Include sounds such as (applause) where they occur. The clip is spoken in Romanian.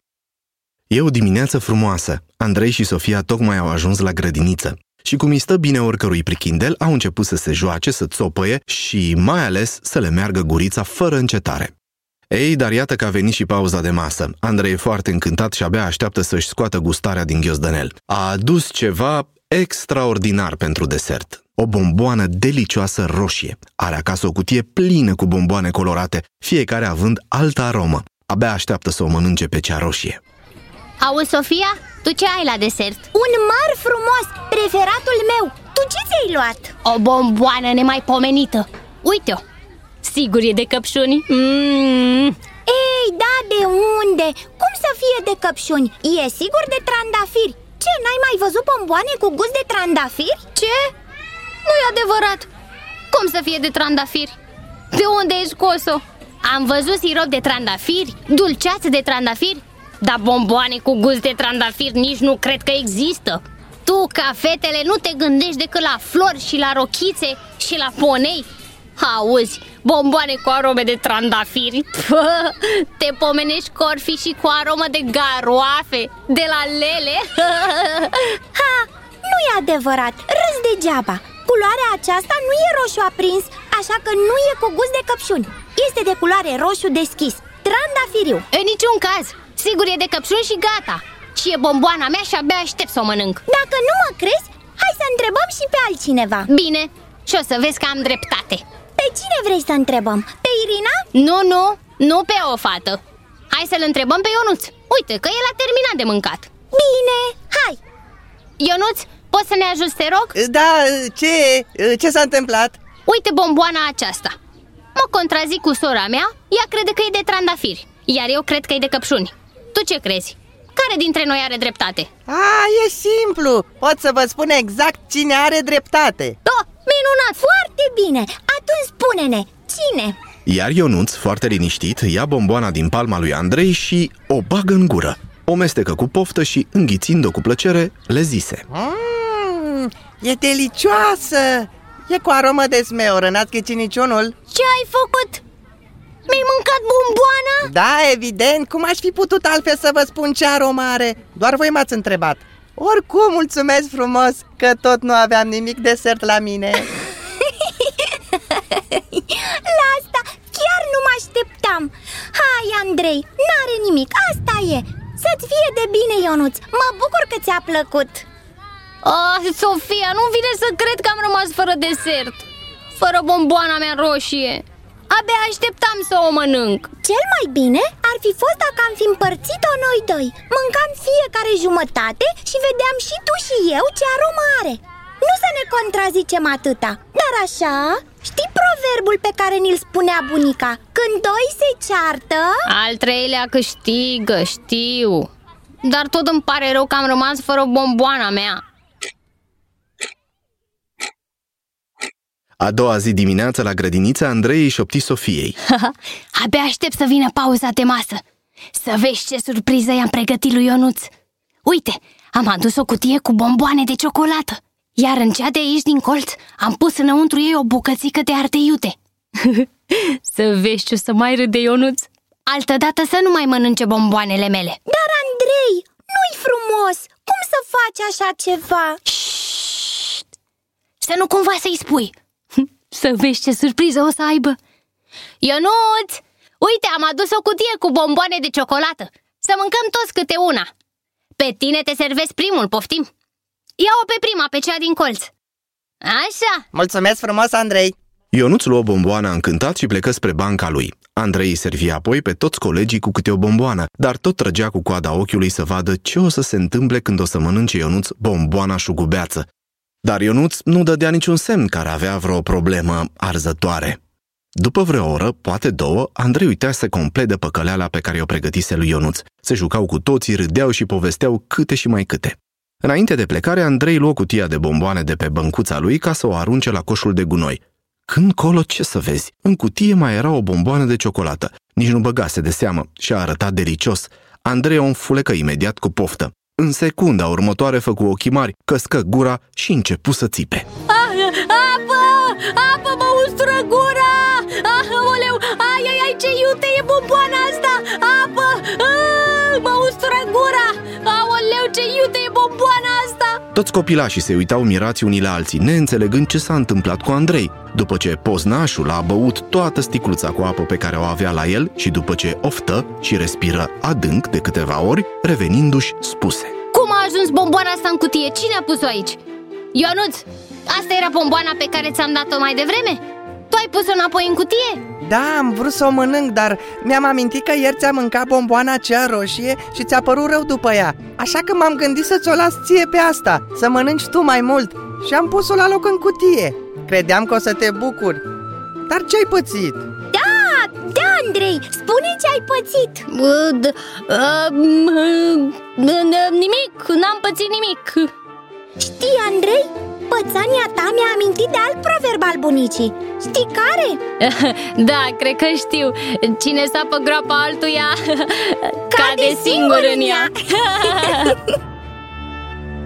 E o dimineață frumoasă. Andrei și Sofia tocmai au ajuns la grădiniță. Și cum îi stă bine oricărui prichindel, au început să se joace, să țopăie și mai ales să le meargă gurița fără încetare. Ei, dar iată că a venit și pauza de masă. Andrei e foarte încântat și abia așteaptă să-și scoată gustarea din ghiozdănel. A adus ceva extraordinar pentru desert. O bomboană delicioasă roșie. Are acasă o cutie plină cu bomboane colorate, fiecare având altă aromă. Abia așteaptă să o mănânce pe cea roșie. Auzi, Sofia, tu ce ai la desert? Un măr frumos, preferatul meu Tu ce ți-ai luat? O bomboană nemaipomenită Uite-o, sigur e de căpșuni mm. Ei, da, de unde? Cum să fie de căpșuni? E sigur de trandafiri Ce, n-ai mai văzut bomboane cu gust de trandafiri? Ce? nu e adevărat Cum să fie de trandafiri? De unde ai scos-o? Am văzut sirop de trandafiri, dulceață de trandafiri Dar bomboane cu gust de trandafiri nici nu cred că există Tu, ca fetele, nu te gândești decât la flori și la rochițe și la ponei Auzi, bomboane cu arome de trandafiri. Pă, Te pomenești corfi și cu aromă de garoafe De la lele. (laughs) Ha, nu e adevărat, râs degeaba. Culoarea aceasta nu e roșu aprins, așa că nu e cu gust de căpșuni. Este de culoare roșu deschis, trandafiriu. În niciun caz, sigur e de căpșuni și gata. Și e bomboana mea și abia aștept să o mănânc. Dacă nu mă crezi, hai să întrebăm și pe altcineva. Bine, și o să vezi că am dreptate. Pe cine vrei să întrebăm? Pe Irina? Nu, nu, nu pe o fată Hai să-l întrebăm pe Ionuț Uite că el a terminat de mâncat Bine, hai Ionuț, poți să ne ajuți, te rog? Da, ce? Ce s-a întâmplat? Uite bomboana aceasta Mă contrazic cu sora mea, ea crede că e de trandafiri Iar eu cred că e de căpșuni Tu ce crezi? Care dintre noi are dreptate? A, e simplu! Pot să vă spun exact cine are dreptate Oh, minunat! Foarte bine! Atunci spune-ne, cine? Iar Ionuț, foarte liniștit, ia bomboana din palma lui Andrei și o bagă în gură. O mestecă cu poftă și, înghițind-o cu plăcere, le zise mm, E delicioasă! E cu aromă de smeoră, n-ați ghicit niciunul? Ce ai făcut? Mi-ai mâncat bomboana? Da, evident, cum aș fi putut altfel să vă spun ce aromă are? Doar voi m-ați întrebat Oricum, mulțumesc frumos că tot nu aveam nimic desert la mine (laughs) La asta chiar nu mă așteptam Hai, Andrei, n-are nimic, asta e. Să-ți fie de bine, Ionuț, mă bucur că ți-a plăcut. Oh, Sofia, nu vine să cred că am rămas fără desert. Fără bomboana mea roșie. Abia așteptam să o mănânc. Cel mai bine ar fi fost dacă am fi împărțit-o noi doi. Mâncam fiecare jumătate și vedeam și tu și eu ce aromă are. Nu să ne contrazicem atâta Dar așa, știi proverbul pe care ni-l spunea bunica. Când doi se ceartă Al treilea câștigă, știu. Dar tot îmi pare rău că am rămas fără bomboana mea. A doua zi dimineața la grădiniță, Andrei îi șopti Sofiei. (laughs) Abia aștept să vină pauza de masă. Să vezi ce surpriză i-am pregătit lui Ionuț. Uite, am adus o cutie cu bomboane de ciocolată Iar în cea de aici din colț am pus înăuntru ei o bucățică de arte iute. (laughs) Să vezi ce o să mai râde Ionuț. Altădată să nu mai mănânce bomboanele mele. Dar Andrei, nu-i frumos! Cum să faci așa ceva? Șșt! Să nu cumva să-i spui. (laughs) Să vezi ce surpriză o să aibă. Ionuț, uite, am adus o cutie cu bomboane de ciocolată. Să mâncăm toți câte una. Pe tine te servesc primul, poftim Ia-o pe prima, pe cea din colț Așa Mulțumesc frumos, Andrei Ionuț luă bomboana încântat și plecă spre banca lui. Andrei îi servi apoi pe toți colegii cu câte o bomboană, dar tot trăgea cu coada ochiului să vadă ce o să se întâmple când o să mănânce Ionuț bomboana șugubeață. Dar Ionuț nu dădea niciun semn care avea vreo problemă arzătoare. După vreo oră, poate două, Andrei uitase complet de păcăleala pe care o pregătise lui Ionuț. Se jucau cu toții, râdeau și povesteau câte și mai câte. Înainte de plecare, Andrei luă cutia de bomboane de pe băncuța lui ca să o arunce la coșul de gunoi. Când colo, ce să vezi? În cutie mai era o bomboană de ciocolată. Nici nu băgase de seamă și a arătat delicios. Andrei o înfulecă imediat cu poftă. În secunda următoare făcu ochii mari, căscă gura și începu să țipe. Apă! Apă! Toți copilașii se uitau mirați unii la alții, neînțelegând ce s-a întâmplat cu Andrei, după ce poznașul a băut toată sticluța cu apă pe care o avea la el și după ce oftă și respiră adânc de câteva ori, revenindu-și spuse Cum a ajuns bomboana asta în cutie? Cine a pus-o aici? Ionuț, asta era bomboana pe care ți-am dat-o mai devreme? Tu ai pus-o înapoi în cutie? Da, am vrut să o mănânc, dar mi-am amintit că ieri ți-a mâncat bomboana cea roșie și ți-a părut rău după ea Așa că m-am gândit să-ți o las ție pe asta, să mănânci tu mai mult Și am pus-o la loc în cutie Credeam că o să te bucuri Dar ce-ai pățit? Da, da, Andrei, spune ce ai pățit Uh, d- uh, m- uh, Nimic, n-am pățit nimic Știi, Andrei? Pățania ta mi-a amintit de alt proverb al bunicii Știi care? (laughs) Da, cred că știu Cine sapă groapa altuia (laughs) Cade singur în ea. (laughs)